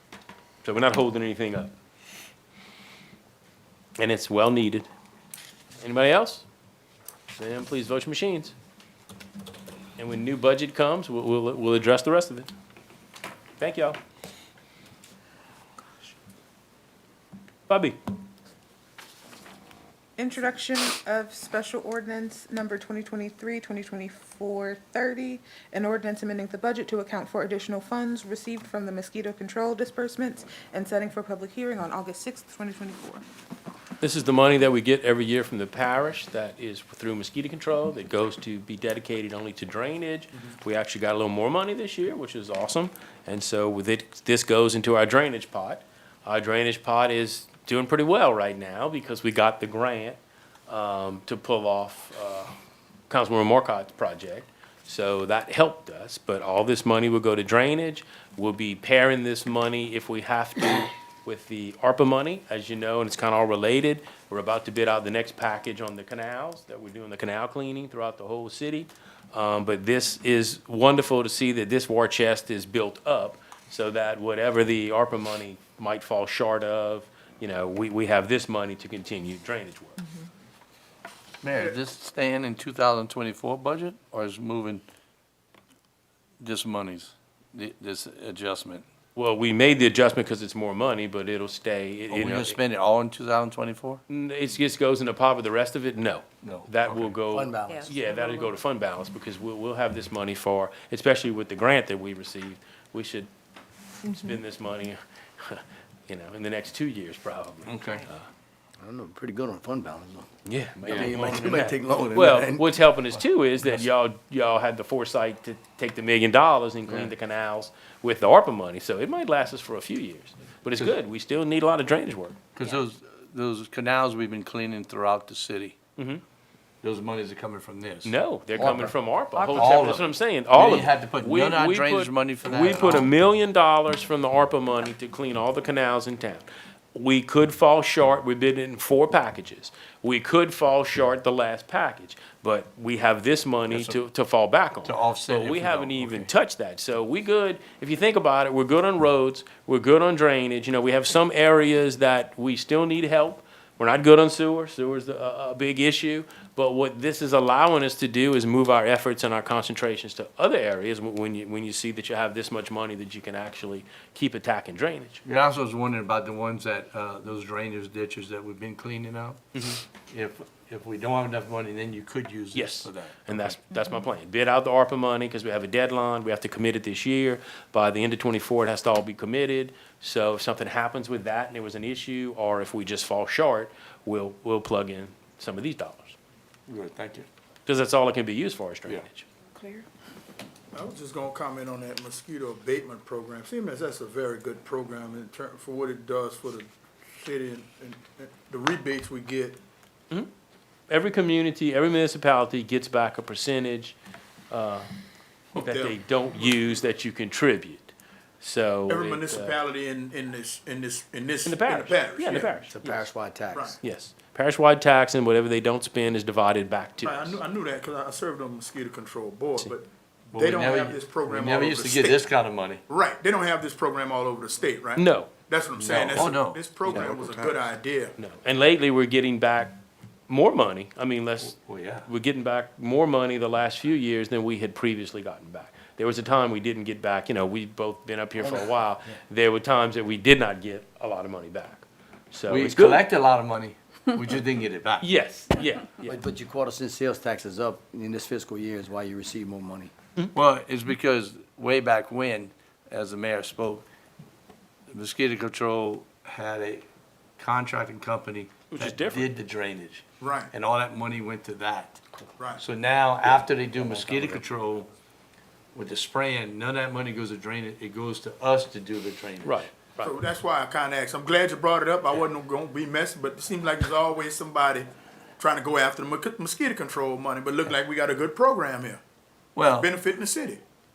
So we're not holding anything up. And it's well needed. Anybody else? Then please vote your machines. And when new budget comes, we'll, we'll, we'll address the rest of it. Thank y'all. Bobby, Introduction of special ordinance number 2023, 2024, 30, an ordinance amending the budget to account for additional funds received from the mosquito control disbursements and setting for public hearing on August 6th, 2024. this is the money that we get every year from the parish that is through mosquito control, that goes to be dedicated only to drainage. We actually got a little more money this year, which is awesome, and so with it, this goes into our drainage pot. Our drainage pot is doing pretty well right now because we got the grant, um, to pull off, uh, Councilwoman Markot's project. So that helped us, but all this money will go to drainage. We'll be pairing this money if we have to with the ARPA money, as you know, and it's kind of all related. We're about to bid out the next package on the canals, that we're doing the canal cleaning throughout the whole city. Um, but this is wonderful to see that this war chest is built up so that whatever the ARPA money might fall short of, you know, we, we have this money to continue drainage work. Mayor, is this staying in 2024 budget, or is moving this monies, thi- this adjustment? Well, we made the adjustment because it's more money, but it'll stay. it- Are we you know, gonna spend it all in 2024? N- It just goes in the pot with the rest of it? No. No, That will go. Fund balance. Yeah, that'll go to fund balance because we'll, we'll have this money for, especially with the grant that we received, we should spend this money, you know, in the next two years probably. Okay. Uh, I don't know, pretty good on fund balance though. Yeah. I man, mean, it longer might, than it might that. take longer than Well, that. what's helping us too is that y'all, y'all had the foresight to take the million dollars and clean the canals with the ARPA money. So it might last us for a few years, but it's good. We still need a lot of drainage work. Because those, those canals we've been cleaning throughout the city. Mhm. Those monies are coming from this. No, they're ARPA. coming from ARPA. Whole All chapter- of That's what it. I'm saying, all of You it. had to put We- none on we drainage put- money for that We at put a all. million dollars from the ARPA money to clean all the canals in town. We could fall short, we bid in four packages. We could fall short the last package, but we have this money That's a- to, to fall back on. To offset But if we we haven't don't, even okay. touched that, so we good, if you think about it, we're good on roads, we're good on drainage, you know, we have some areas that we still need help. We're not good on sewer, sewer's a, a a big issue, but what this is allowing us to do is move our efforts and our concentrations to other areas wh- when you, when you see that you have this much money that you can actually keep attacking drainage. And I also was wondering about the ones that, uh, those drainage ditches that we've been cleaning out. If, if we don't have enough money, then you could use this Yes, for that. and that's, that's my plan. Bid out the ARPA money, because we have a deadline, we have to commit it this year. By the end of twenty-four, it has to all be committed. So if something happens with that and there was an issue, or if we just fall short, we'll, we'll plug in some of these dollars. Good, thank you. Because that's all it can be used for is drainage. Clear? I was just gonna comment on that mosquito abatement program. CMS, that's a very good program in turn, for what it does for the city and, and and the rebates we get. Every community, every municipality gets back a percentage, uh, that they don't use that you contribute. So. Every it, uh, municipality in, in this, in this, in this. In the parish. Yeah, in the parish. It's a parish-wide tax. Right. Yes. Parish-wide tax and whatever they don't spend is divided back to Right, I us. knew, I knew that, cause I- I served on the mosquito control board, but But they we don't never have u- this program We all never over the used to get this state. kind of money. Right, they don't have this program all over the state, right? No, That's what I'm saying. No. That's Oh, a- no. This program was a good idea. no. And lately, we're getting back more money. I mean, less, Well, Oh, yeah. we're getting back more money the last few years than we had previously gotten back. There was a time we didn't get back, you know, we've both been up here for a while. There were times that we did not get a lot of money back. So We it's good. collected a lot of money, we just didn't get it back. Yes, yeah, yeah. But, but your quarter cent sales tax is up in this fiscal year is why you receive more money. Well, it's because way back when, as the mayor spoke, mosquito control had a contracting company Which is that different. did the drainage. Right. And all that money went to that. Right. So now, after they do mosquito control with the spraying, none of that money goes to drainage, it goes to us to do the drainage. Right, right. So that's why I kinda asked. I'm glad you brought it up. I wasn't gonna be messy, but it seems like there's always somebody trying to go after the mo- mosquito control money, but look like we got a good program here, Well, benefiting the city.